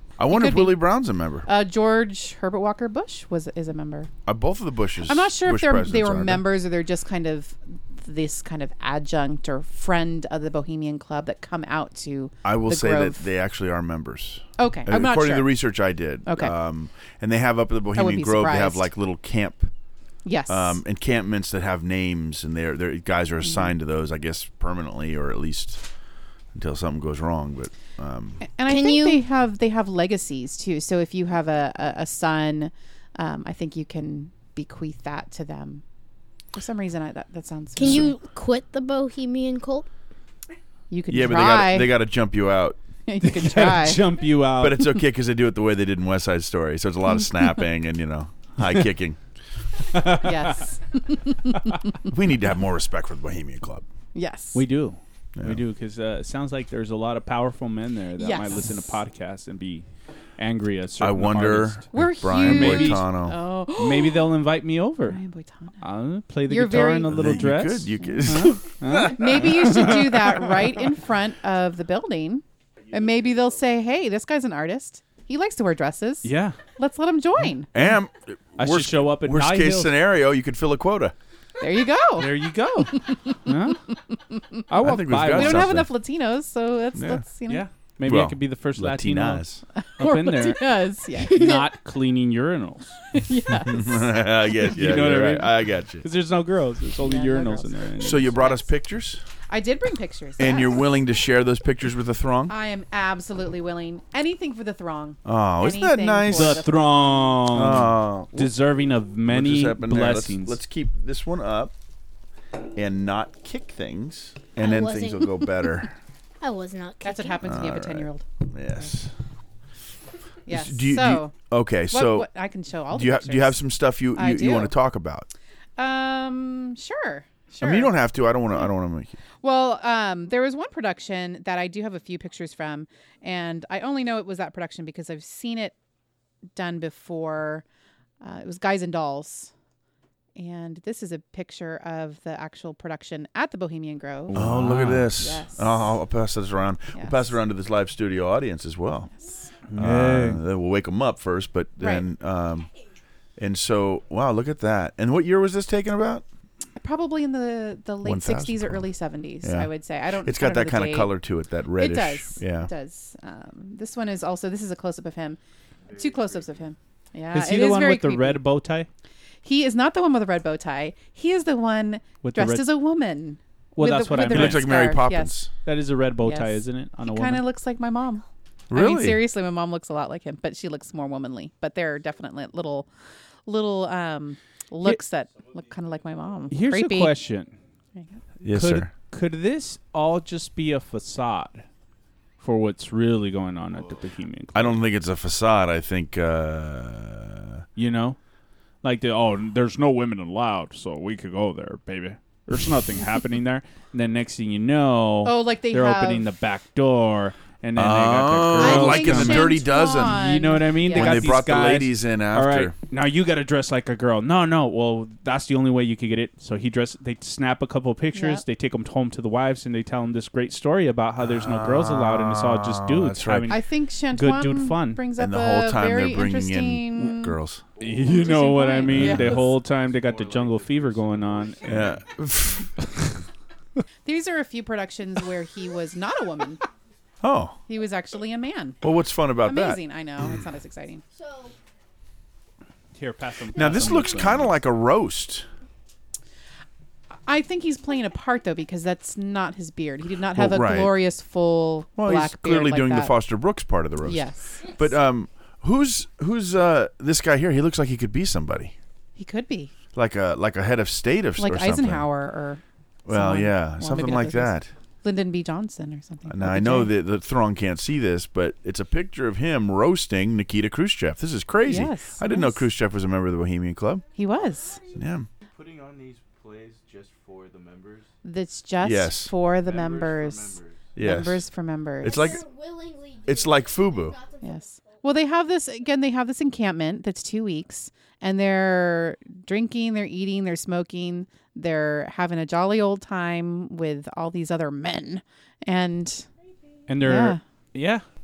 I wonder if could be. Willie Brown's a member. Uh, George Herbert Walker Bush was is a member. Uh, both of the Bushes. I'm not sure Bush if they're they presidents were are, but- members or they're just kind of this kind of adjunct or friend of the Bohemian Club that come out to. I will the say that Grove. they actually are members. Uh, Okay, I'm not According sure. to the research I did. Okay. Um, and they have up at the Bohemian be Grove, they have surprised. like little camp yes. um, encampments that have names, and they're, they're guys Mm-hmm. are assigned to those, I guess, permanently or at least until something goes wrong. But um, and I Can think you- they have they have legacies too. So if you have a a, a son, um, I think you can bequeath that to them. For some reason, I, that that sounds. Can you quit the Bohemian cult? You could yeah, but they try. got they got to jump you out. you could try. Jump you out. But it's okay because they do it the way they did in West Side Story. So it's a lot of snapping and you know high kicking. yes. We need to have more respect for the Bohemian Club. Yes. we do. Yeah. We do because uh, it sounds like there's a lot of powerful men there that might Yes. listen to podcasts and be angry at certain I wonder. artists. We're if Brian huge. Boitano. Oh, Maybe they'll invite me over. Brian Boitano. I'll play the You're guitar very- in a little You dress. could- You could. Maybe you should do that right in front of the building, and maybe they'll say, "Hey, this guy's an artist. He likes to wear dresses. Yeah. Let's let him join." and I should worst, show up in worst high case heels. scenario, you could fill a quota. There you go. There you go. Huh? I walked think we've by got we one. don't have something. enough Latinos, so that's Yeah. that's you know. Yeah. Maybe Well, I could be the first Latino Latinas. up in there Latinas, yeah. not cleaning urinals. I guess. Yeah, You know what you're I mean? right. I got you. Because there's no girls. There's only Yeah, no urinals girls. in there. So you brought us pictures, I did bring pictures. and yes. you're willing to share those pictures with the throng. I am absolutely willing. Anything for the throng. Oh, isn't that Anything nice? for the throng Oh, deserving of what just Uh, many happened there? Let's- blessings. Let's, keep this one up and not kick things, and I then wasn't- things will go better. I was not. That's what kicking. happens when you have a All right. ten-year-old. yes. Yes. Do you, do you- so, okay, what, so what, I can show all. do the you ha- do you have pictures. some stuff you I you, you want to do. talk about? Um, sure. Sure. I mean, you don't have to. I don't want to. I don't want to make. You. Well, um, there was one production that I do have a few pictures from, and I only know it was that production because I've seen it done before. Uh, it was Guys and Dolls. And this is a picture of the actual production at the Bohemian Grove. Oh, look at Wow. this. Yes. Oh, I'll I'll pass this around. We'll pass Yes. it around to this live studio audience as well. Yay. Uh, then we'll wake them up first, but then. Um, and so, wow, look at that. And what year was this taken about? Probably in the, the late 1000 60s or probably. early 70s, Yeah. I would say. I don't It's I got don't know that the kind of date. color to it, that reddish. It does. Yeah. It does. Um, this one is also, this is a close up of him. Two close ups of him. Yeah. is he Uh, it the one very with the creepy. red bow tie? He is not the one with the red bow tie. He is the one With the dressed red- as a woman. Well, With that's the- what with I the He meant. looks like Mary Scarf, Poppins. That is a red bow tie, Yes. isn't it? On a He woman. kind of looks like my mom. I mean, seriously, my mom looks a lot like him, but she looks more womanly. But there are definitely little, little um, looks that look kind of like my mom. Here's Creepy. a question. Yes, could sir. could this all just be a facade for what's really going on at the Bohemian Club? I don't think it's a facade. I think. Uh, You know, like the oh, there's no women allowed, so we could go there, baby. There's nothing happening there. And then next thing you know, Oh, like they are have- opening the back door, and then they Oh, got the girls like in the coming. Dirty Dozen. You know what I mean? They when got they these brought the guys- ladies in after. All right, now you got to dress like a girl. No, no. Well, that's the only way you could get it. So he dress. They snap a couple pictures. Yep. They take them home to the wives, and they tell them this great story about how there's no girls allowed, and it's all just Ah, dudes. that's right. having- I think Shantuan dude fun. brings up And the whole a time very they're bringing in interesting- girls. you know what I point. mean? The Yes. whole time they got the jungle fever going on. Yeah. These are a few productions where he was not a woman; oh. he was actually a man. Well, what's fun about that? Amazing, I know. It's not as exciting. Here, pass them. Now, this looks kind of like a roast. I think he's playing a part though because that's not his beard. He did not have Well, a right. glorious full Well, black he's beard clearly like doing that. the Foster Brooks part of the roast. Yes, But um, who's who's uh this guy here? He looks like he could be somebody, he could be like a like a head of state of like or something. Eisenhower or Well, someone. yeah, Well, something maybe not like those guys. that. Lyndon B. Johnson or something. Now I LBJ. know that the throng can't see this, but it's a picture of him roasting Nikita Khrushchev. This is crazy. Yes, I didn't know yes. Khrushchev was a member of the Bohemian Club. he was. Yeah. putting on these plays just for the members. That's just Yes. for the members. Members For members. Yes. Members for members. It's like it's like FUBU. Yes. Well, they have this again. They have this encampment that's two weeks, and they're drinking, they're eating, they're smoking, they're having a jolly old time with all these other men, and and they're yeah.